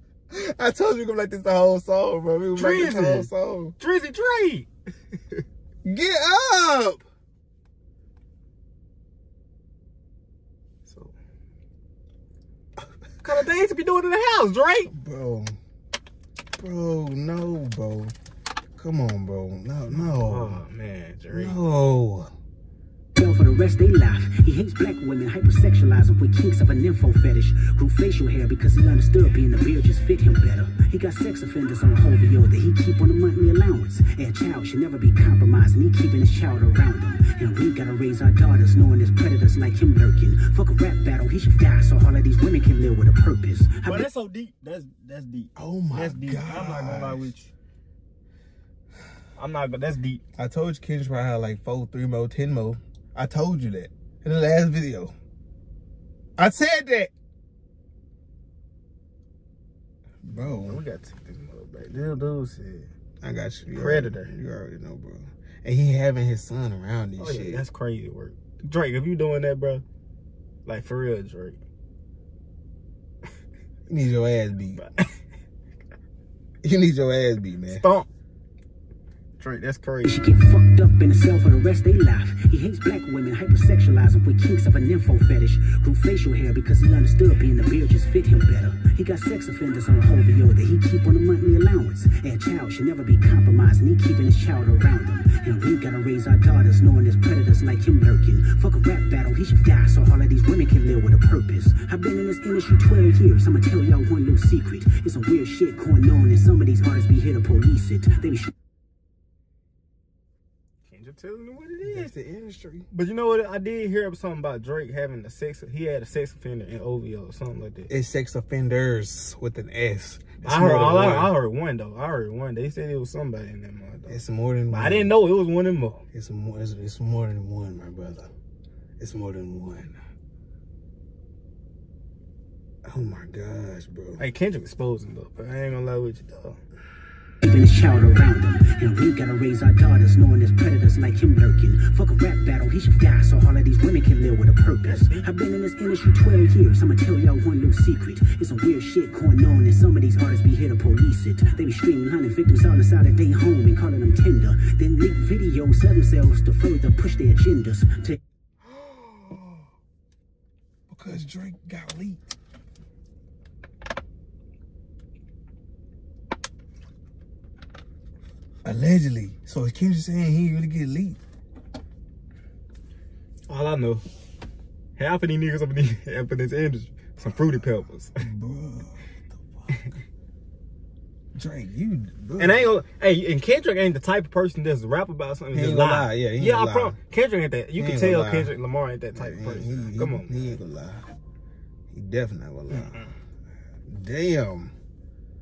I told you we gonna like this the whole song, bro. We gonna like this the whole song. Drizzy Drake! Get up! So, what kind of things to be doing in the house, Drake? Bro. Bro, no, bro. Come on, bro. No, no. Oh man, Drake. No. Hell for the rest of their life. He hates black women, hypersexualize them with kinks of an info fetish. Grew facial hair because he understood being the beard just fit him better. He got sex offenders on OVO that he keep on a monthly allowance. And a child should never be compromised, and he keeping his child around him. And we gotta raise our daughters knowing there's predators like him lurking. Fuck a rap battle, he should die so all of these women can live with a purpose. I But bet- that's so deep. That's that's deep. Oh my That's deep. god. I'm not gonna lie with you. I'm not gonna. That's deep. I told you Kendrick probably had like four, three more, ten more. I told you that in the last video. I said that. Bro, We gotta take this mother back. Little dude said. I got you. You Predator. Already, you already know, bro. And he having his son around this Oh, yeah, shit. that's crazy work. Drake, if you doing that, bro, like for real, Drake. You need your ass beat. You need your ass beat, man. Stomp. Drake, that's crazy. She get fucked up in a cell for the rest their life. He hates black women, hypersexualize them with kinks of an info fetish. Grew facial hair because he understood being the beard just fit him better. He got sex offenders on OVO that he keep on a monthly allowance. A child should never be compromised, and he keeping his child around him. And we gotta raise our daughters knowing there's predators like him lurking. Fuck a rap battle, he should die so all of these women can live with a purpose. I've been in this industry 12 years, I'ma tell y'all one little secret. It's some weird shit going on, and some of these artists be here to police it. They be Kendrick telling you what it That's the industry. But you know what? I did hear something about Drake having a sex. He had a sex offender in OVO or something like that. It's sex offenders with an S. It's I heard, all I, one. I heard one though. I heard one. They said it was somebody in that mother. It's more than one. I didn't know it was one of them. all. It's more. It's, it's more than one, my brother. It's more than one. Oh my gosh, bro. Hey, Kendrick exposing though, but I ain't gonna lie with you, dog. His child around him. And we gotta raise our daughters knowing there's predators like him lurking. Fuck a rap battle, he should die so all of these women can live with a purpose. I've been in this industry 12 years, I'ma tell y'all one little secret. It's some weird shit going on, and some of these artists be here to police it. They be streaming hunting victims all inside of their home and calling them tender. Then leak videos of themselves to further push their agendas. To Because Drake got leaked. Allegedly. So is Kendrick saying he didn't really get leaked? All I know, half of these niggas up in, these, up in this industry, some fruity peppers. Bruh. Drake, you. Bro. And I ain't gonna, hey, and Kendrick ain't the type of person that's rap about something He ain't gonna lie. lie, yeah, he yeah, gonna I pro- lie. Kendrick ain't that. You He can tell. Kendrick Lamar ain't that type of He- person. he- Come he- on. He ain't gonna lie. He definitely not gonna lie. Damn.